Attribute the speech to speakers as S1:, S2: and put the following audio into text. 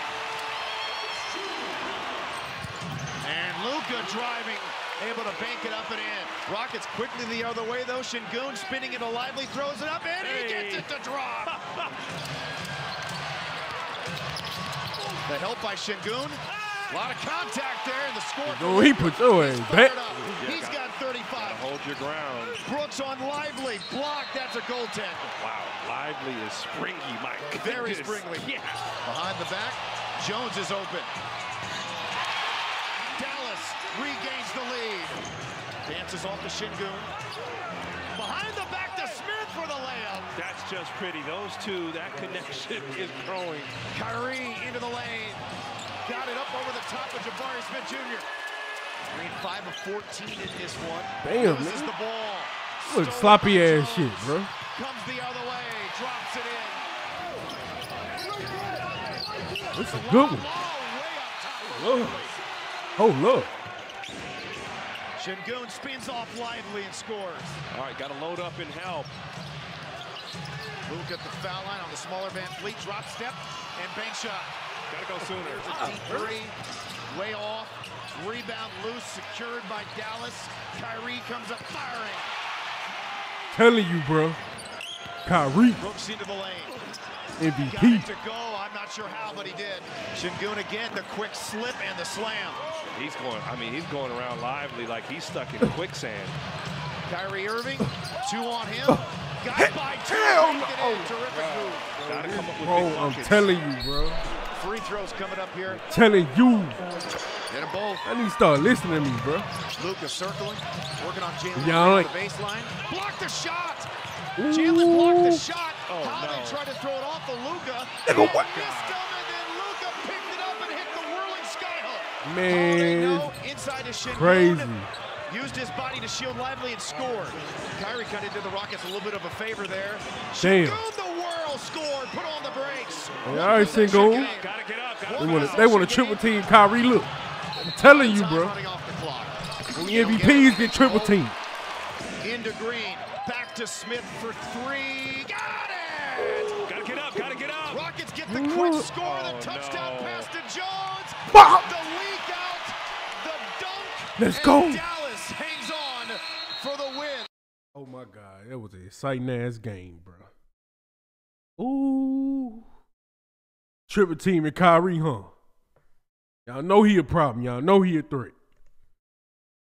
S1: And Luka driving, able to bank it up and in. Rockets quickly the other way though. Sengun spinning it a lively, throws it up, and he gets it to drop. the help by Sengun. A lot of contact there, and the score.
S2: Oh, he put your ass back.
S1: He's got 35.
S3: Hold your ground.
S1: Brooks on Lively, Block. That's a goaltend.
S3: Wow, Lively is springy, Mike.
S1: Very
S3: goodness.
S1: springly.
S3: Yeah.
S1: Behind the back, Jones is open. Dallas regains the lead. Dances off to Sengun. Behind the back to Smith for the layup.
S3: That's just pretty. Those two, that connection is growing.
S1: Kyrie into the lane. Got it up over the top of Jabari Smith Jr. Green 5 of 14 in this one.
S2: Damn,
S1: Loses
S2: man.
S1: the ball.
S2: Look,
S1: Stolen
S2: sloppy ass
S1: Jones.
S2: shit, bro.
S1: Comes the other way. Drops it in.
S2: This is a good one.
S1: Long way up top.
S2: Lord. Oh, look.
S1: Sengun spins off lively and scores.
S3: All right, got to load up and help.
S1: Luke at the foul line on the smaller Van Fleet. Drop step and bank shot.
S3: Got to go sooner.
S1: There's ah. three. Way off. Rebound loose. Secured by Dallas. Kyrie comes up firing.
S2: Telling you, bro. Kyrie,
S1: Brooks into the lane. Got
S2: MVP.
S1: it to go. I'm not sure how, but he did. Sengun again. The quick slip and the slam.
S3: He's going, I mean, he's going around lively like he's stuck in quicksand.
S1: Kyrie Irving. Two on him. Oh. Got by two.
S2: hell
S1: Banked it oh, Terrific move.
S3: Got to come up with
S2: Bro,
S3: big
S2: I'm telling you, bro.
S1: Free throws coming up here.
S2: Telling you.
S1: Get them both.
S2: I need to start listening to me, bro.
S1: Lucas circling, working on Jalen
S2: Yeah, like-
S1: the baseline. Blocked the shot. Jalen blocked the shot.
S3: Oh,
S1: Holiday
S3: no.
S1: Tried to throw it off of Luka.
S2: Nigga, what?
S1: And then Luka picked it up and hit the whirling skyhook.
S2: Man,
S1: inside to Sengun.
S2: crazy.
S1: Used his body to shield Lively and scored. Kyrie kind of did the Rockets a little bit of a favor there.
S2: Damn.
S1: Sengun, the world scored. Put on the brakes.
S2: All right, Sengun.
S3: Got to get up. Got
S2: They want to they want to triple team Kyrie. Look, I'm telling you, bro.
S1: running off the clock.
S2: When the MVPs get triple team.
S1: Into Green. Back to Smith for three. Got it! the quick score, the
S3: oh,
S1: touchdown
S3: no.
S1: pass to Jones.
S2: Bah!
S1: The leak out, the dunk.
S2: Let's go.
S1: Dallas hangs on for the win.
S2: Oh my God, that was an exciting ass game, bro. Ooh. Triple team and Kyrie, huh? Y'all know he a problem. Y'all know he a threat.